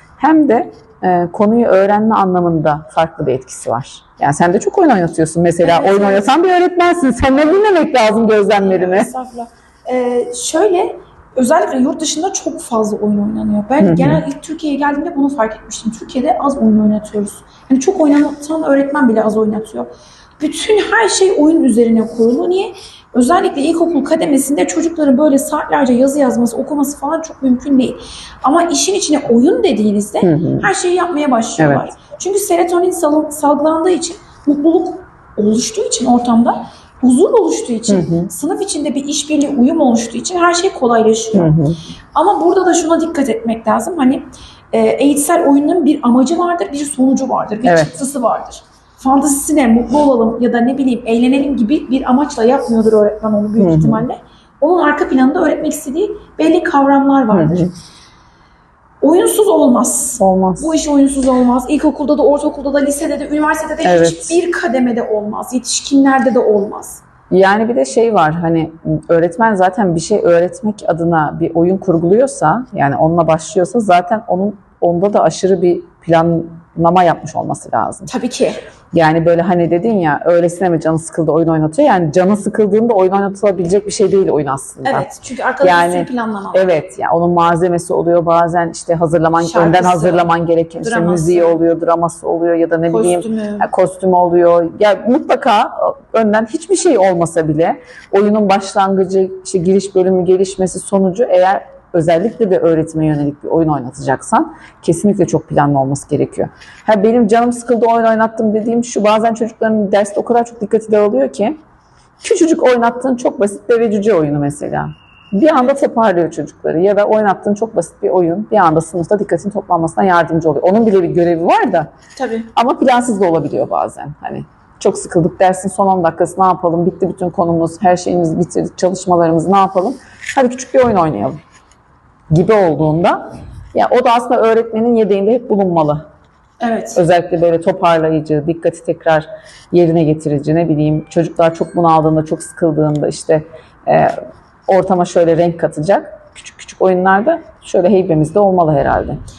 hem de e, konuyu öğrenme anlamında farklı bir etkisi var. Yani sen de çok oyun oynatıyorsun mesela. Evet, oyun oynatan bir öğretmensin. Senden dinlemek lazım gözlemlerini. Estağfurullah. Ee, şöyle özellikle yurt dışında çok fazla oyun oynanıyor. Ben Hı hı. genel ilk Türkiye'ye geldiğimde bunu fark etmiştim. Türkiye'de az oyun oynatıyoruz. Yani çok oynatan öğretmen bile az oynatıyor. Bütün her şey oyun üzerine kurulu. Niye? Özellikle ilkokul kademesinde çocukların böyle saatlerce yazı yazması, okuması falan çok mümkün değil. Ama işin içine oyun dediğinizde Hı hı. her şeyi yapmaya başlıyorlar. Çünkü serotonin sal- salgılandığı için, mutluluk oluştuğu için ortamda, huzur oluştuğu için, Hı hı. sınıf içinde bir işbirliği, uyum oluştuğu için her şey Hı kolaylaşıyor. hı. Ama burada da şuna dikkat etmek lazım. Hani e, eğitsel oyunun bir amacı vardır, bir sonucu vardır, bir Evet. çıktısı vardır. Fantazisine mutlu olalım ya da ne bileyim eğlenelim gibi bir amaçla yapmıyordur öğretmen onu büyük Hı hı. ihtimalle. Onun arka planında öğretmek istediği belli kavramlar vardır. hı. oyunsuz olmaz. Olmaz. Bu iş oyunsuz olmaz. İlkokulda da, ortaokulda da, lisede de, üniversitede de Evet. hiçbir kademede olmaz. Yetişkinlerde de olmaz. Yani bir de şey var hani öğretmen zaten bir şey öğretmek adına bir oyun kurguluyorsa yani onunla başlıyorsa zaten onun onda da aşırı bir planlama yapmış olması lazım. Tabii ki. Yani böyle hani dedin ya öylesine mi canı sıkıldı oyun oynatıyor. Yani canı sıkıldığında oyun oynatılabilecek bir şey değil oyun aslında. Evet. Çünkü arkada Yani- bir planlama var. Evet yani onun malzemesi oluyor bazen işte hazırlaman Şarkısı, önden hazırlaman gereken işte draması. müziği oluyor, draması oluyor ya da ne bileyim Kostümü. ya kostüm oluyor. Ya mutlaka önden hiçbir şey olmasa bile oyunun başlangıcı, işte giriş bölümü, gelişmesi, sonucu eğer özellikle de öğretime yönelik bir oyun oynatacaksan kesinlikle çok planlı olması gerekiyor. Ha benim canım sıkıldı oyun oynattım dediğim şu bazen çocukların derste o kadar çok dikkati dağılıyor ki küçücük oynattığın çok basit deve cüce oyunu mesela. Bir anda toparlıyor çocukları ya da oynattığın çok basit bir oyun bir anda sınıfta dikkatin toplanmasına yardımcı oluyor. Onun bile bir görevi var da Tabii. ama plansız da olabiliyor bazen. Hani çok sıkıldık dersin son 10 dakikası ne yapalım? Bitti bütün konumuz, her şeyimizi bitirdik, çalışmalarımızı ne yapalım? Hadi küçük bir oyun oynayalım gibi olduğunda ya o da aslında öğretmenin yedeğinde hep bulunmalı. Evet. Özellikle böyle toparlayıcı, dikkati tekrar yerine getirici ne bileyim çocuklar çok bunaldığında, çok sıkıldığında işte e, ortama şöyle renk katacak küçük küçük oyunlarda şöyle heybemizde olmalı herhalde.